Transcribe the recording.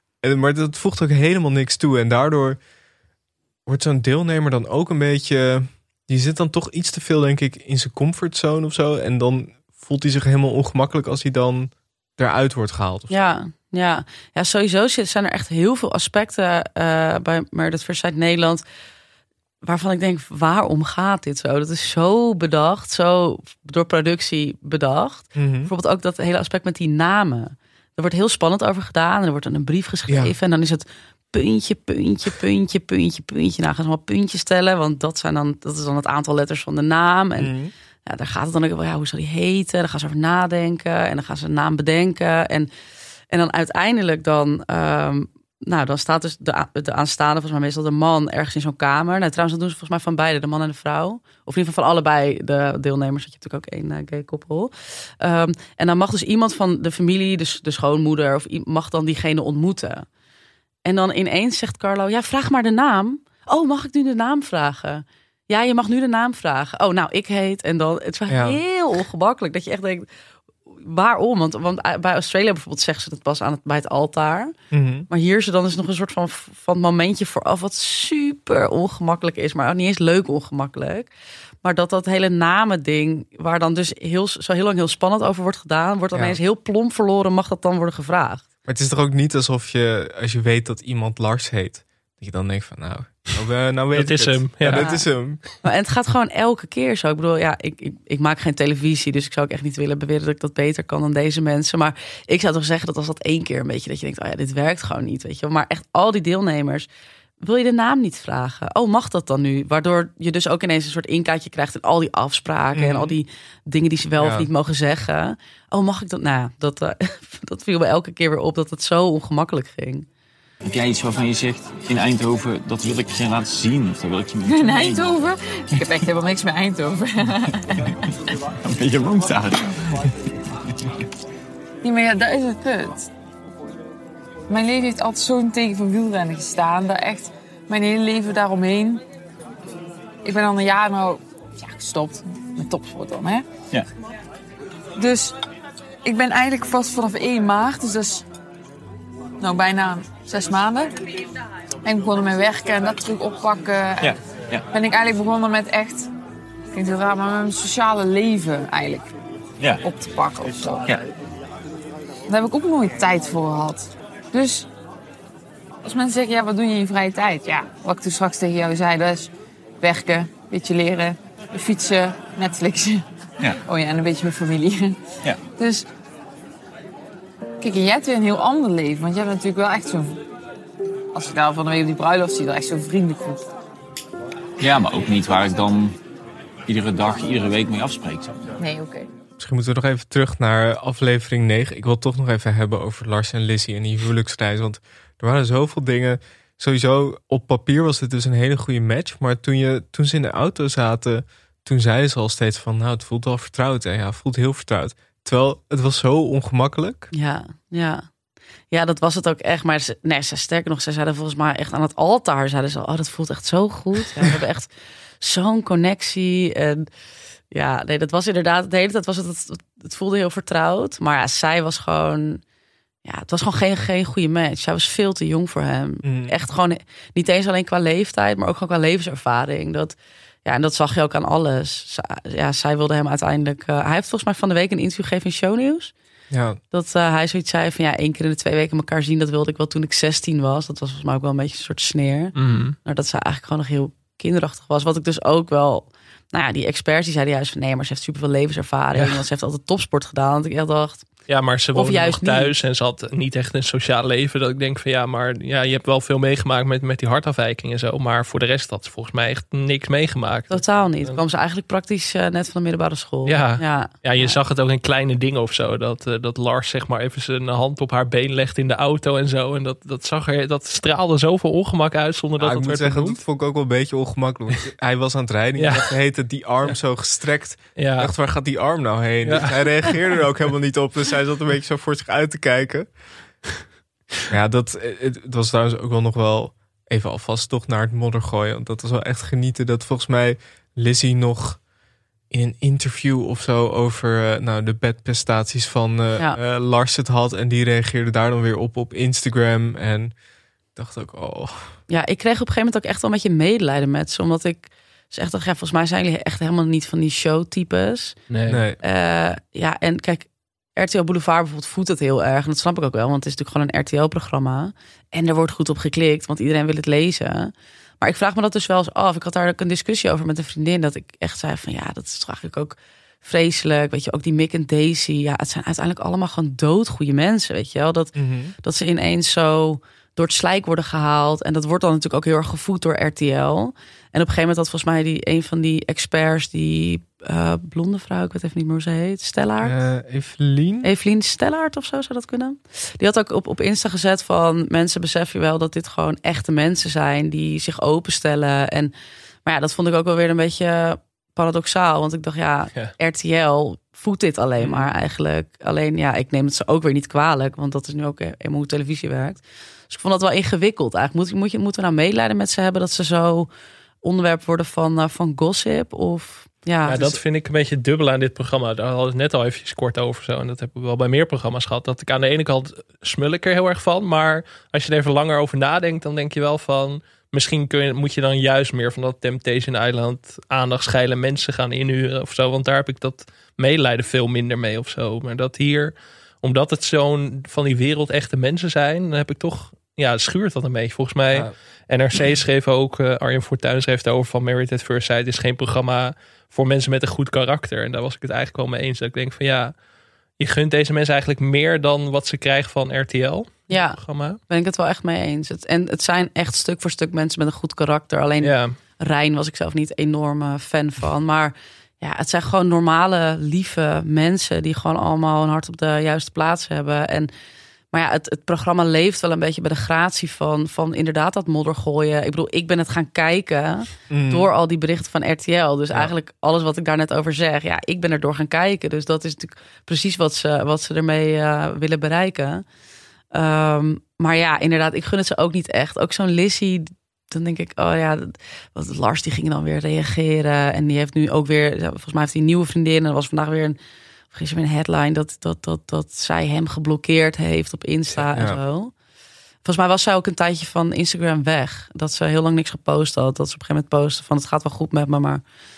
En, maar dat voegt ook helemaal niks toe. En daardoor wordt zo'n deelnemer dan ook een beetje... Die zit dan toch iets te veel denk ik in zijn comfortzone of zo. En dan voelt hij zich helemaal ongemakkelijk als hij dan eruit wordt gehaald. Of zo. Ja, ja. sowieso zijn er echt heel veel aspecten eh, bij Meredith Versailles Nederland. Waarvan ik denk, waarom gaat dit zo? Dat is zo bedacht, zo door productie bedacht. Mhm. Bijvoorbeeld ook dat hele aspect met die namen. Er wordt heel spannend over gedaan. En er wordt dan een brief geschreven. Ja. En dan is het puntje, puntje, puntje, puntje, puntje. Nou, gaan ze allemaal puntjes stellen. Want dat, zijn dan, dat is dan het aantal letters van de naam. En Mhm. ja, daar gaat het dan ook wel, ja, hoe zal die heten? Daar gaan ze over nadenken en dan gaan ze een naam bedenken. En, en dan uiteindelijk dan, ehm, nou, dan staat dus de, de aanstaande, volgens mij meestal de man, ergens in zo'n kamer. Nou, trouwens, dat doen ze volgens mij van beide, de man en de vrouw. Of in ieder geval van allebei de deelnemers, want je hebt natuurlijk ook één eh, gay koppel. Ehm, en dan mag dus iemand van de familie, dus de schoonmoeder, of mag dan diegene ontmoeten. En dan ineens zegt Carlo, ja, vraag maar de naam. Oh, mag ik nu de naam vragen? Ja, je mag nu de naam vragen. Oh, nou, ik heet. En dan, het is wel Ja. heel ongemakkelijk. Dat je echt denkt, waarom? Want, want bij Australië bijvoorbeeld zeggen ze het pas aan het, bij het altaar. Mhm. Maar hier is er dan dus nog een soort van, van momentje vooraf... wat super ongemakkelijk is. Maar niet eens leuk ongemakkelijk. Maar dat dat hele namen-ding... waar dan dus heel, zo heel lang heel spannend over wordt gedaan... wordt dan Ja. ineens heel plomp verloren... mag dat dan worden gevraagd. Maar het is toch ook niet alsof je, als je weet dat iemand Lars heet, dat je dan denkt van nou, nou, nou weet Dat ik is het. hem, Ja, ja. dat is hem. Maar en het gaat gewoon elke keer zo. Ik bedoel, ja, ik, ik, ik maak geen televisie, dus ik zou ook echt niet willen beweren dat ik dat beter kan dan deze mensen. Maar ik zou toch zeggen dat als dat één keer een beetje dat je denkt, oh ja, dit werkt gewoon niet, weet je. wel. Maar echt al die deelnemers, wil je de naam niet vragen? Oh, mag dat dan nu? Waardoor je dus ook ineens een soort inkijkje krijgt in al die afspraken en Mhm. al die dingen die ze wel Ja. of niet mogen zeggen. Oh, mag ik dat? Nou, dat, eh, dat viel me elke keer weer op dat het zo ongemakkelijk ging. Heb jij iets waarvan je zegt in Eindhoven, dat wil ik je laten zien? Of dat wil ik je In Eindhoven? Ik heb echt helemaal niks met Eindhoven. Je woont daar. Nee, maar ja, dat is het punt. Mijn leven heeft altijd zo'n teken van wielrennen gestaan. Dat echt mijn hele leven daaromheen. Ik ben al een jaar nou ja, gestopt met topsport dan, hè? Ja. Dus ik ben eigenlijk vast vanaf 1 maart, dus dat is nou bijna zes maanden. Ben ik begonnen met werken en dat terug oppakken. Ja, ja. Ben ik eigenlijk begonnen met echt, klinkt heel raar, maar met mijn sociale leven eigenlijk Ja. op te pakken of zo. Ja. Daar heb ik ook nooit tijd voor gehad. Dus als mensen zeggen, ja, wat doe je in je vrije tijd? Ja, wat ik toen straks tegen jou zei, dat is werken, beetje leren, fietsen, Netflixen. Ja. Oh ja, en een beetje met familie. Ja. Dus, kijk, en jij hebt weer een heel ander leven. Want je hebt natuurlijk wel echt zo'n, als ik daar van de week op die bruiloft zie, dan echt zo'n vriendengroep. ja, maar ook niet waar ik dan iedere dag, iedere week mee afspreek. Nee, oké. Misschien moeten we nog even terug naar aflevering 9. Ik wil het toch nog even hebben over Lars en Lizzie en die huwelijksreis. Want er waren zoveel dingen. Sowieso, op papier was het dus een hele goede match. Maar toen, je, toen ze in de auto zaten, toen zeiden ze al steeds van... nou, het voelt wel vertrouwd. En ja, het voelt heel vertrouwd. Terwijl het was zo ongemakkelijk. Ja, ja. Ja, dat was het ook echt. Maar ze, nee, ze, sterker nog, ze zeiden volgens mij echt aan het altaar. Zeiden ze, oh, dat voelt echt zo goed. Ja, we hebben echt zo'n connectie. En ja, nee, dat was inderdaad, de hele tijd was het, het, het voelde heel vertrouwd. Maar ja, zij was gewoon, ja, het was gewoon geen, geen goede match. Zij was veel te jong voor hem. Mm. Echt gewoon, niet eens alleen qua leeftijd, maar ook gewoon qua levenservaring. Dat, ja, en dat zag je ook aan alles. Zij- Ja, zij wilde hem uiteindelijk, eh, hij heeft volgens mij van de week een interview gegeven in Shownieuws. Ja, Dat eh, hij zoiets zei van ja, één keer in de twee weken elkaar zien, dat wilde ik wel toen ik 16 was. Dat was volgens mij ook wel een beetje een soort sneer. Mhm. Maar dat ze eigenlijk gewoon nog heel kinderachtig was. Wat ik dus ook wel. Nou ja, die experts die zeiden juist van nee, maar ze heeft superveel levenservaring. Ja. Want ze heeft altijd topsport gedaan. Dat ik echt dacht, Ja, maar ze woonde nog thuis en ze had niet echt een sociaal leven. Dat ik denk van ja, maar ja, je hebt wel veel meegemaakt met, met die hartafwijking en zo. Maar voor de rest had ze volgens mij echt niks meegemaakt. totaal niet. Toen kwam ze eigenlijk praktisch eh, net van de middelbare school. Ja. ja. Ja, je zag het ook in kleine dingen of zo. Dat, eh, dat Lars zeg maar even zijn hand op haar been legt in de auto en zo. En dat, dat, zag er, dat straalde zoveel ongemak uit zonder dat ik het moet werd zeggen, dat vond ik ook wel een beetje ongemakkelijk. Hij was aan het rijden. Ja. Ja. heet het die arm zo gestrekt. Ik Ja, dacht, waar gaat die arm nou heen? Ja. Dus hij reageerde er ook helemaal niet op. Dus hij zat een beetje zo voor zich uit te kijken. Ja, dat, het, het was trouwens ook wel nog wel even alvast toch naar het modder gooien. Want dat was wel echt genieten. Dat volgens mij Lizzie nog in een interview of zo over uh, nou, de bedprestaties van uh, ja. uh, Lars het had. En die reageerde daar dan weer op op Instagram. En ik dacht ook, oh. Ja, ik kreeg op een gegeven moment ook echt wel een beetje medelijden met ze. Omdat ik zeg toch, ja, volgens mij zijn jullie echt helemaal niet van die showtypes. Nee. nee. ja, en kijk, RTL Boulevard bijvoorbeeld voedt het heel erg. En dat snap ik ook wel, want het is natuurlijk gewoon een RTL-programma. En er wordt goed op geklikt, want iedereen wil het lezen. Maar ik vraag me dat dus wel eens af. Ik had daar ook een discussie over met een vriendin. Dat ik echt zei van ja, dat is toch eigenlijk ook vreselijk. Weet je, ook die Mick en Daisy. Ja, het zijn uiteindelijk allemaal gewoon doodgoede mensen. Weet je wel, dat, Mhm. dat ze ineens zo door het slijk worden gehaald. En dat wordt dan natuurlijk ook heel erg gevoed door RTL. En op een gegeven moment had volgens mij die een van die experts, die uh, blonde vrouw, ik weet even niet meer hoe ze heet, Stellaert. Uh, Evelien? Evelien Stellaert of zo zou dat kunnen. Die had ook op, op Insta gezet van mensen beseffen wel dat dit gewoon echte mensen zijn die zich openstellen. En, maar ja, dat vond ik ook wel weer een beetje paradoxaal. Want ik dacht, ja, Ja. RTL voedt dit alleen maar eigenlijk. Alleen ja, ik neem het ze ook weer niet kwalijk, want dat is nu ook eenmaal hoe televisie werkt. Dus ik vond dat wel ingewikkeld eigenlijk. Moet, moet je, moeten we nou medelijden met ze hebben dat ze zo onderwerp worden van, uh, van gossip? Of ja, Ja, dat vind ik een beetje dubbel aan dit programma. Daar hadden we het net al eventjes kort over zo. En dat hebben we wel bij meer programma's gehad. Dat ik aan de ene kant smul ik er heel erg van. Maar als je er even langer over nadenkt, dan denk je wel van... Misschien kun je, moet je dan juist meer van dat Temptation Island aandacht scheilen mensen gaan inhuren of zo. Want daar heb ik dat medelijden veel minder mee of zo. Maar dat hier, omdat het zo'n van die wereld echte mensen zijn, dan heb ik toch, ja, schuurt dat een beetje. Volgens mij, Ja. NRC schreef ook, uh, Arjen Fortuyn schreef daarover van Married at First Sight is geen programma voor mensen met een goed karakter. En daar was ik het eigenlijk wel mee eens. Dat ik denk van ja, je gunt deze mensen eigenlijk meer dan wat ze krijgen van RTL. ja, Programma. ben ik het wel echt mee eens. Het, en het zijn echt stuk voor stuk mensen met een goed karakter. Alleen Ja, Rijn was ik zelf niet enorme fan van. Maar ja, het zijn gewoon normale, lieve mensen die gewoon allemaal een hart op de juiste plaats hebben. En maar ja, het, het programma leeft wel een beetje bij de gratie van, van inderdaad dat modder gooien. Ik bedoel, ik ben het gaan kijken Mm. door al die berichten van RTL. Dus eigenlijk alles wat ik daar net over zeg, ja, ik ben er door gaan kijken. Dus dat is natuurlijk precies wat ze, wat ze ermee eh, willen bereiken. Ehm, maar ja, inderdaad, ik gun het ze ook niet echt. Ook zo'n Lizzie, dan denk ik, oh ja, wat Lars die ging dan weer reageren. En die heeft nu ook weer, volgens mij heeft hij een nieuwe vriendin. En was vandaag weer een, gisteren weer een headline dat, dat, dat, dat zij hem geblokkeerd heeft op Insta en zo. Volgens mij was zij ook een tijdje van Instagram weg. Dat ze heel lang niks gepost had. Dat ze op een gegeven moment postte van het gaat wel goed met me, maar